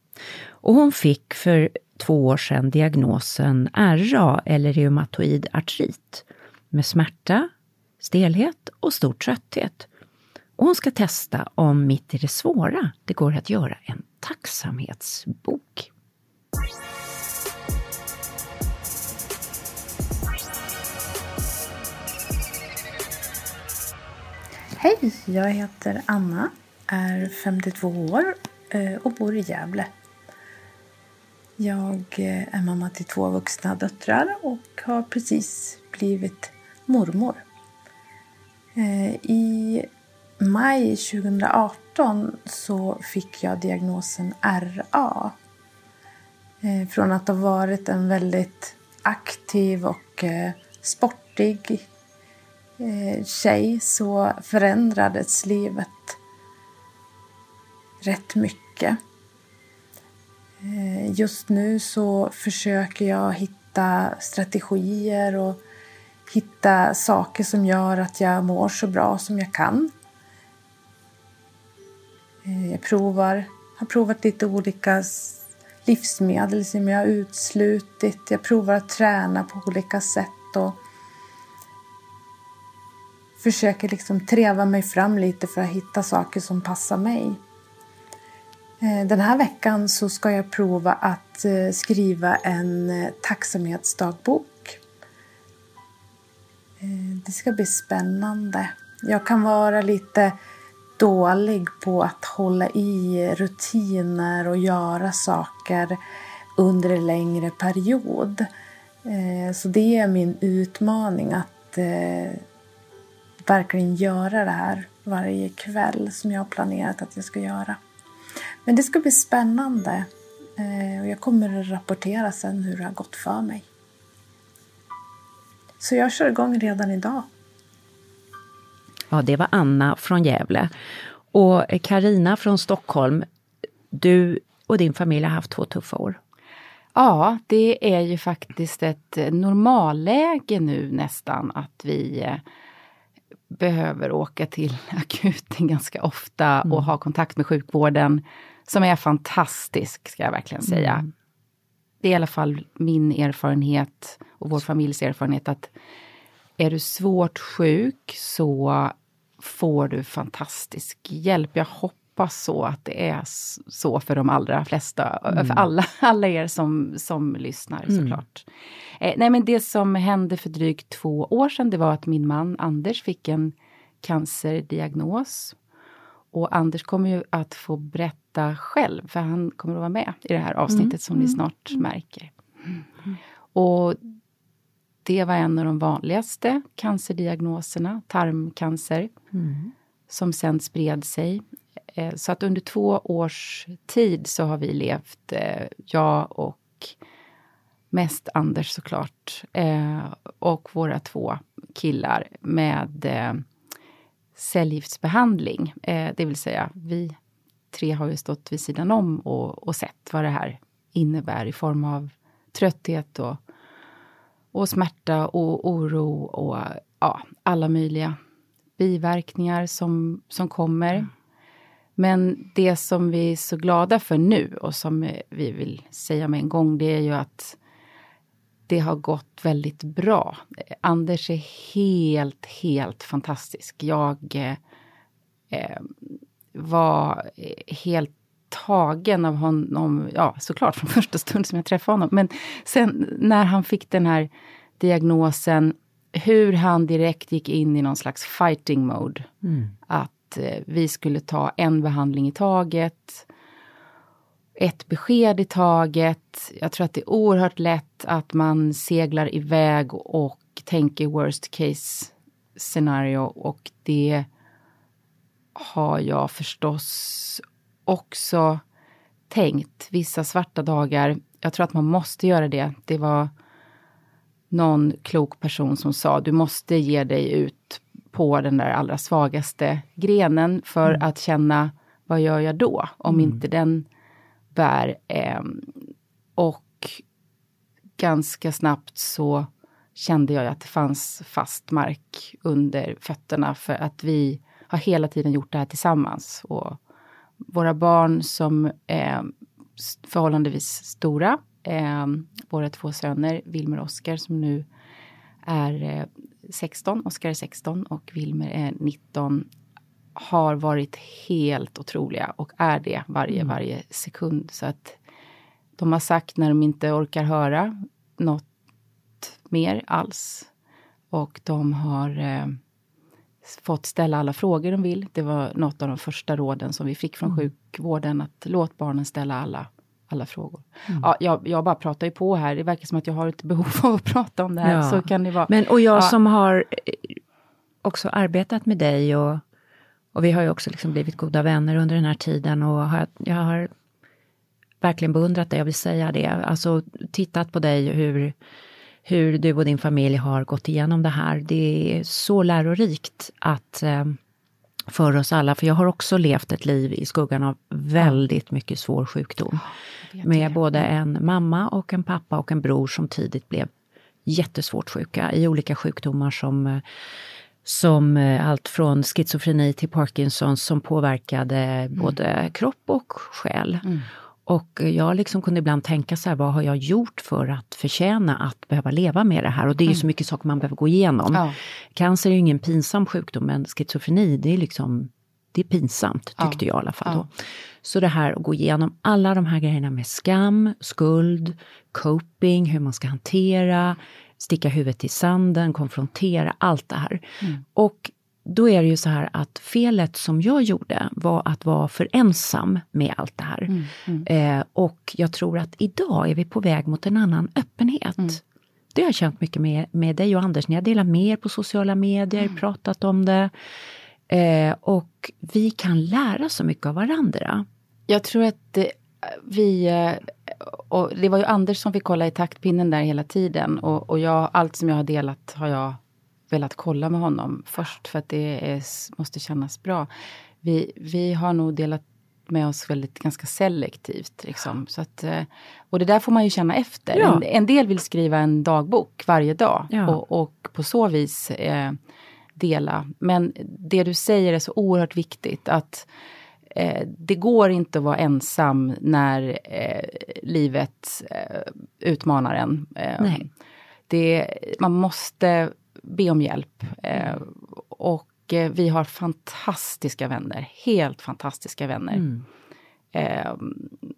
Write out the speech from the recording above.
Och hon fick för två år sedan diagnosen RA eller reumatoid artrit med smärta, stelhet och stor trötthet. Och hon ska testa om mitt i det svåra det går att göra en tacksamhetsbok. Hej, jag heter Anna, är 52 år Eh, och bor i Gävle. Jag eh, är mamma till två vuxna döttrar och har precis blivit mormor. Eh, I maj 2018 så fick jag diagnosen RA. Från att ha varit en väldigt aktiv och sportig tjej så förändrades livet rätt mycket. Eh, just nu så försöker jag hitta strategier och hitta saker som gör att jag mår så bra som jag kan. Eh, jag provar, har provat lite olika livsmedel som jag har utslutit. Jag provar att träna på olika sätt och försöker liksom treva mig fram lite för att hitta saker som passar mig. Eh, den här veckan så ska jag prova att eh, skriva en eh, tacksamhetsdagbok. Det ska bli spännande. Jag kan vara lite dålig på att hålla i rutiner och göra saker under en längre period. Så det är min utmaning att verkligen göra det här varje kväll som jag har planerat att jag ska göra. Men det ska bli spännande eh, och jag kommer att rapportera sen hur det har gått för mig. Så jag kör igång redan idag. Ja, det var Anna från Gävle. Och Karina från Stockholm, du och din familj har haft två tuffa år. Ja, det är ju faktiskt ett normalläge nu nästan att vi eh, behöver åka till akuten ganska ofta och ha kontakt med sjukvården som är fantastisk, ska jag verkligen säga. Det är i alla fall min erfarenhet och vår familjs erfarenhet att är du svårt sjuk så får du fantastisk hjälp. Jag hoppas så att det är så för de allra flesta, mm. för alla, alla er som, som lyssnar mm. såklart. Eh, nej men det som hände för drygt två år sedan, det var att min man Anders fick en cancerdiagnos. Och Anders kommer ju att få berätta själv, för han kommer att vara med i det här avsnittet mm. som ni mm. snart märker. Och det var en av de vanligaste cancerdiagnoserna, tarmcancer, mm. som sen spred sig. Eh, så att under två års tid så har vi levt, eh, jag och mest Anders såklart, eh, och våra två killar med cellgiftsbehandling. Det vill säga, vi tre har ju stått vid sidan om och, och sett vad det här innebär i form av trötthet och, och smärta och oro och ja, alla möjliga biverkningar som, som kommer. Mm. Men det som vi är så glada för nu och som vi vill säga med en gång, det är ju att det har gått väldigt bra. Anders är helt, helt fantastisk. Jag eh, var helt tagen av honom, ja såklart från första stund som jag träffade honom. Men sen när han fick den här diagnosen, hur han direkt gick in i någon slags fighting mode. Mm. Att eh, vi skulle ta en behandling i taget. Ett besked i taget. Jag tror att det är oerhört lätt att man seglar iväg och tänker worst case scenario och det har jag förstås också tänkt vissa svarta dagar. Jag tror att man måste göra det. Det var någon klok person som sa du måste ge dig ut på den där allra svagaste grenen för mm. att känna vad gör jag då om mm. inte den bär. Eh, och ganska snabbt så kände jag att det fanns fast mark under fötterna för att vi har hela tiden gjort det här tillsammans. Och våra barn som ehm, är förhållandevis stora, eh, våra två söner, Wilmer och Oskar som nu är eh, 16, Oskar är 16 och Wilmer är 19, har varit helt otroliga och är det varje, mm. varje sekund. Så att de har sagt när de inte orkar höra något mer alls. Och de har eh, fått ställa alla frågor de vill. Det var något av de första råden som vi fick från mm. sjukvården, att låt barnen ställa alla, alla frågor. Mm. Ja, jag, jag bara pratar ju på här, det verkar som att jag har ett behov av att prata om det här. Ja. Så kan det vara. Men, och jag ja. som har eh, också arbetat med dig och, och vi har ju också liksom blivit goda vänner under den här tiden och har, jag har verkligen beundrat dig, jag vill säga det. Alltså tittat på dig hur hur du och din familj har gått igenom det här. Det är så lärorikt att eh, för oss alla, för jag har också levt ett liv i skuggan av väldigt mycket svår sjukdom. Med både en mamma och en pappa och en bror som tidigt blev jättesvårt sjuka i olika sjukdomar som eh, som eh, allt från schizofreni till Parkinson som påverkade mm. både kropp och själ. Mm. Och jag liksom kunde ibland tänka så här, vad har jag gjort för att förtjäna att behöva leva med det här? Och det är ju mm. så mycket saker man behöver gå igenom. Ja. Cancer är ju ingen pinsam sjukdom, men schizofreni det är liksom det är pinsamt, tyckte ja. jag i alla fall. Då. Så det här att gå igenom alla de här grejerna med skam, skuld, coping, hur man ska hantera, sticka huvudet i sanden, konfrontera, allt det här. Mm. Och då är det ju så här att felet som jag gjorde var att vara för ensam med allt det här. Mm, mm. Eh, och jag tror att idag är vi på väg mot en annan öppenhet. Mm. Det har jag känt mycket med, med dig och Anders, ni har delat med er på sociala medier, mm. pratat om det. Eh, och vi kan lära så mycket av varandra. Jag tror att det, vi eh, och det var ju Anders som fick kolla i taktpinnen där hela tiden och, och jag, allt som jag har delat har jag velat kolla med honom först för att det är, måste kännas bra. Vi, vi har nog delat med oss väldigt ganska selektivt. Liksom. Så att, eh, och det där får man ju känna efter. Ja. En, en, del vill skriva en dagbok varje dag ja. och, och, på så vis eh, dela. Men det du säger är så oerhört viktigt att eh, det går inte att vara ensam när eh, livet eh, utmanar en. Det, man måste be om hjälp. Eh, och eh, vi har fantastiska vänner, helt fantastiska vänner. Mm. Eh,